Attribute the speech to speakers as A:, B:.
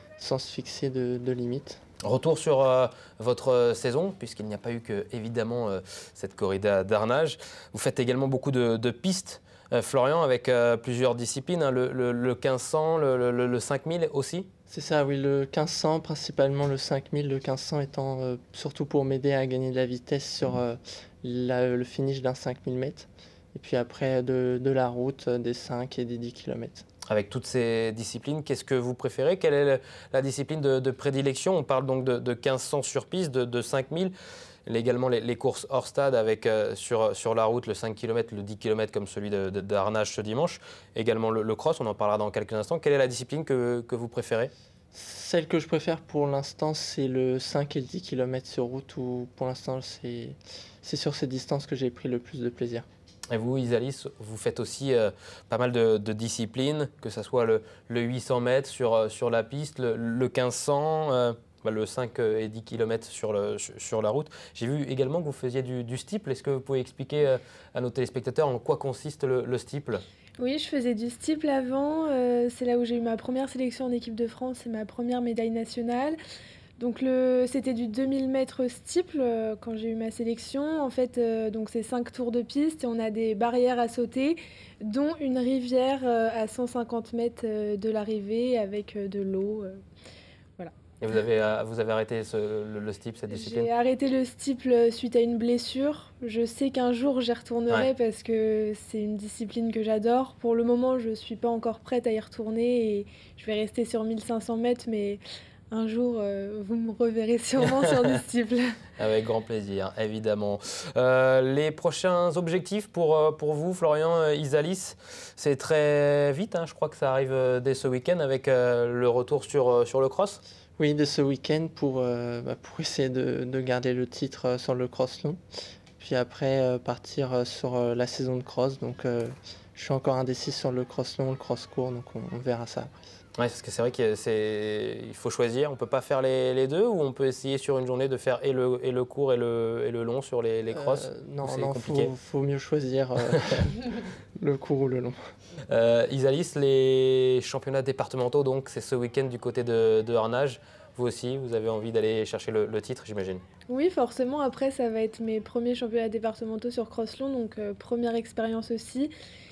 A: sans se fixer de limites.
B: Retour sur euh, votre euh, saison, puisqu'il n'y a pas eu que évidemment euh, cette corrida d'arnage. Vous faites également beaucoup de, pistes, Florian, avec plusieurs disciplines, hein, le, 1500, le, 5000 aussi?
A: C'est ça, oui, le 1500, principalement le 5000, le 1500 étant surtout pour m'aider à gagner de la vitesse sur le finish d'un 5000 mètres. Et puis après, de, de la route, des 5 et des 10 km
B: avec toutes ces disciplines, qu'est-ce que vous préférez? Quelle est la discipline de, prédilection? On parle donc de, de 1500 sur piste, de, de 5000 également les, courses hors stade avec euh, sur, sur la route le 5 km, le 10 km comme celui d'Arnage ce dimanche, également le, cross, on en parlera dans quelques instants. Quelle est la discipline que, que vous préférez?
A: Celle que je préfère pour l'instant, c'est le 5 et le 10 km sur route, où pour l'instant, c'est sur ces distances que j'ai pris le plus de plaisir.
B: Et vous, Isalis, vous faites aussi euh, pas mal de, disciplines, que ce soit le, 800 mètres sur, euh, sur la piste, le, 1500, le 5 euh, bah, et 10 km sur, le, la route. J'ai vu également que vous faisiez du, du. Est-ce que vous pouvez expliquer à nos téléspectateurs en quoi consiste le, le
C: oui, je faisais du steeple avant. c'est là où j'ai eu ma première sélection en équipe de France et ma première médaille nationale. Donc c'était du 2000 mètres steeple euh, quand j'ai eu ma sélection. En fait, euh, donc c'est 5 tours de piste et on a des barrières à sauter, dont une rivière euh, à 150 mètres de l'arrivée avec de l'eau.
B: Et vous avez, vous avez arrêté le, steeple, cette discipline
C: J'ai arrêté le steeple suite à une blessure. Je sais qu'un jour j'y retournerai parce que c'est une discipline que j'adore. Pour le moment, je ne suis pas encore prête à y retourner et je vais rester sur 1500 mètres, mais un jour, euh, vous me reverrez sûrement sur du steeple.
B: Avec grand plaisir, évidemment. Euh, les prochains objectifs pour, euh, pour vous, Florian Isalis, c'est très vite. Hein, je crois que ça arrive dès ce week-end avec le retour sur, sur le cross.
A: Oui, dès ce week-end pour, bah, pour essayer de, de, garder le titre sur le cross long. Puis après, partir sur la saison de cross. Donc, je suis encore indécis sur le cross long, le cross court. Donc, on, on verra ça après.
B: Oui, parce que c'est vrai qu'il faut choisir. On ne peut pas faire les, deux ou on peut essayer sur une journée de faire et le, et le court et le, et le long sur les, les crosses? euh,
A: Non, non, il faut, mieux choisir euh, le court ou le long.
B: Euh, Isalis, les championnats départementaux, donc c'est ce week-end du côté de, de Harnage. Vous aussi, vous avez envie d'aller chercher le, titre, j'imagine?
C: Oui, forcément. Après, ça va être mes premiers championnats départementaux sur cross-long, donc première expérience aussi.